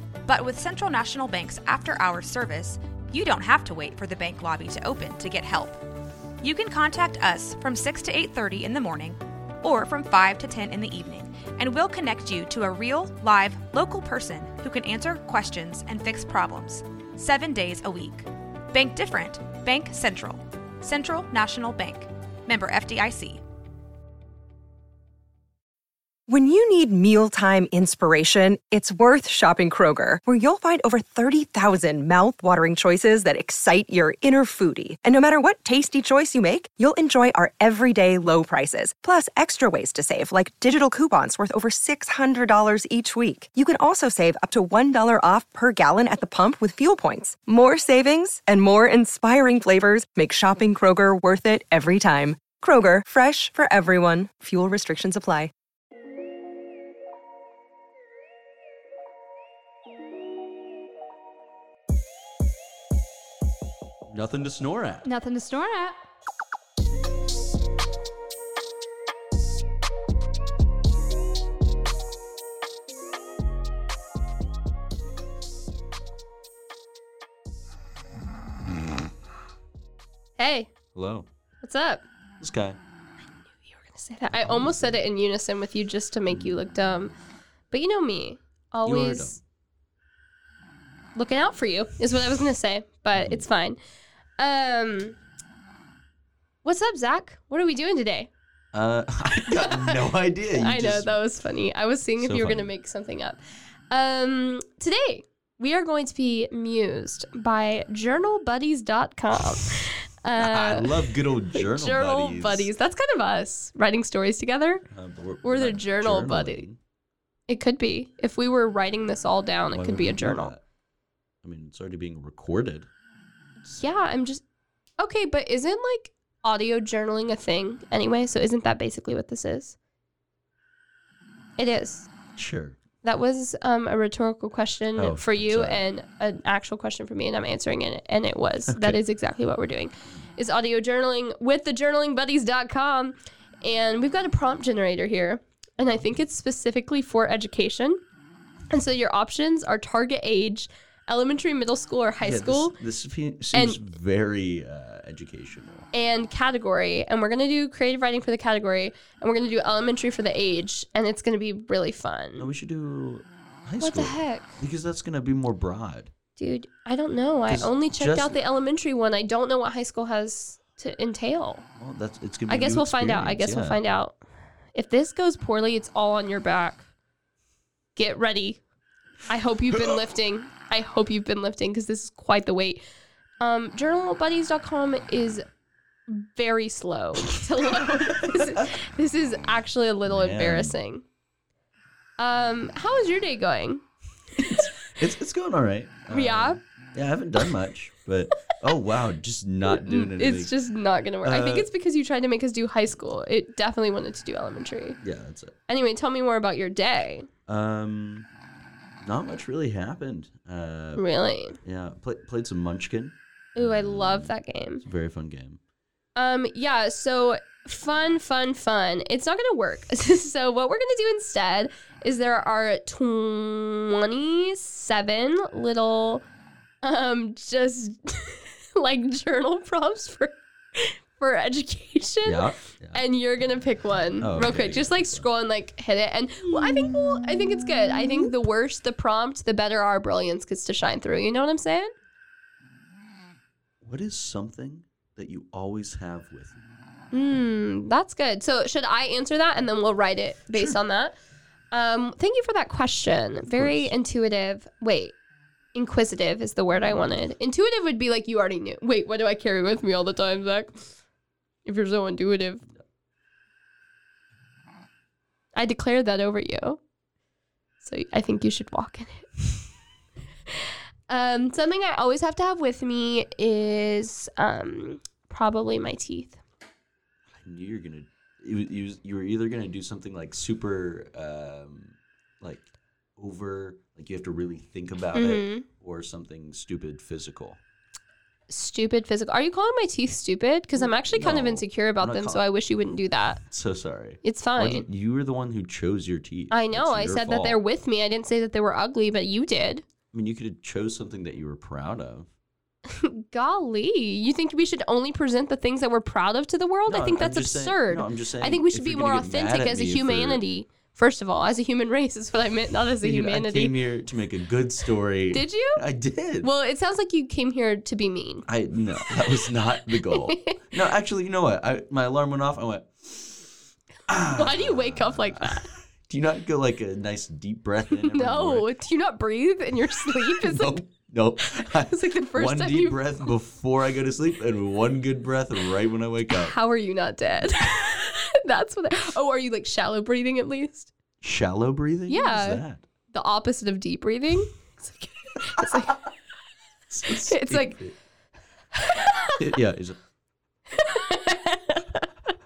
But with Central National Bank's after hours service, you don't have to wait for the bank lobby to open to get help. You can contact us from 6 to 8:30 in the morning or from 5 to 10 in the evening, and we'll connect you to a real, live, local person who can answer questions and fix problems 7 days a week. Bank different, Bank Central. Central National Bank. Member FDIC. When you need mealtime inspiration, it's worth shopping Kroger, where you'll find over 30,000 mouthwatering choices that excite your inner foodie. And no matter what tasty choice you make, you'll enjoy our everyday low prices, plus extra ways to save, like digital coupons worth over $600 each week. You can also save up to $1 off per gallon at the pump with fuel points. More savings and more inspiring flavors make shopping Kroger worth it every time. Kroger, fresh for everyone. Fuel restrictions apply. Nothing to snore at. Nothing to snore at. Hey, Hello. what's up? This guy. Say that. I almost said it in unison with you just to make you look dumb. But you know me. dumb. Always looking out for you is what I was gonna say, but it's fine. Um What's up, Zach? What are we doing today? Uh, I got no idea. You I know just- that was funny. I was seeing if So you were gonna funny. make something up. Um, today we are going to be mused by journalbuddies.com. I Uh, love good old journal, journal buddies. buddies. That's kind of us writing stories together. Uh, but We're the not journal buddy. journaling. It could be if we were writing this all down, Why it would could be we a do journal. that? I mean, it's already being recorded. Yeah, I'm just okay, but isn't like audio journaling a thing anyway? So isn't that basically what this is? It is. Sure. That was um, a rhetorical question Oh, for you sorry. and an actual question for me, and I'm answering it. And it was that Okay. is exactly what we're doing, is audio journaling with the journalingbuddies.com, and we've got a prompt generator here, and I think it's specifically for education, and so your options are target age, elementary, middle school, or high Yeah, this- school, This, fe- seems very uh, educational. and category, and we're gonna do creative writing for the category, and we're gonna do elementary for the age, and it's gonna be really fun. No, we should do high What the school. heck? Because that's gonna be more broad. Dude, I don't know. I 'Cause only checked just- out the elementary one. I don't know what high school has to entail. Well, that's it's gonna. Be I guess we'll find out. I guess we'll find out. If this goes poorly, it's all on your back. Get ready. I hope you've been lifting. I hope you've been lifting because this is quite the weight. Um, journalbuddies.com is very slow to load. this, is, this is actually a little Man. embarrassing. Um, how is your day going? It's it's going all right. yeah. Um, Yeah, I haven't done much, but oh wow, just not doing anything. Mm, It's just not gonna work. I think Uh, it's because you tried to make us do high school. It definitely wanted to do elementary. yeah, that's it. Anyway, tell me more about your day. Um, not much really happened. Uh, Really? yeah, play, played some Munchkin. Ooh, I love that game. It's a very fun game. Um, yeah, so fun, fun, fun. It's not gonna work. so what we're gonna do instead is there are twenty-seven little um just like journal prompts for for education. Yeah, yeah. and you're gonna pick one Oh, real okay, quick. you Just pick like scroll and like hit it. And well, I think we'll, I think it's good. I think the worse the prompt, the better our brilliance gets to shine through. You know what I'm saying? What is something that you always have with you? Hmm, that's good. So should I answer that and then we'll write it based on that? Um, thank you for that question. Very course. intuitive. Wait. Inquisitive is the word I wanted. Intuitive would be like you already knew. Wait, what do I carry with me all the time, Zach? If you're so intuitive. I declared that over you. So I think you should walk in it. um, something I always have to have with me is um, probably my teeth. I knew you were gonna. It was, you, was, you were either gonna do something like super, um, like Mm-hmm. over, like you have to really think about it, or something stupid physical. stupid physical. Are you calling my teeth stupid? Because I'm actually kind of No, insecure about not them, so call- I wish you wouldn't do that. So sorry. It's Why fine. did- You were the one who chose your teeth. I know. I It's your said that fault. they're with me. I didn't say that they were ugly, but you did. I mean, you could have chose something that you were proud of. Golly, you think we should only present the things that we're proud of to the world? I No, think I'm that's just saying- absurd. no, I'm just I saying, think we if should be you're more gonna get mad authentic at as a me for- humanity. First of all, as a human race is what I meant, not as a Dude, I came humanity. here to make a good story. Did you? I did. Well, it sounds like you came here to be mean. I no, that was not the goal. no, actually, you know what? I, my alarm went off. I went. Why do you wake up like that? Do you not go like a nice deep breath in? every No, morning? do you not breathe in your sleep? Is Nope. Nope. It's like the first one time deep you- breath before I go to sleep, and one good breath right when I wake up. how are you not dead? That's what. I, oh, are you like shallow breathing at least? Shallow breathing. Yeah. What is that? The opposite of deep breathing. It's like, it's like So It's like- stupid. It- yeah. It's,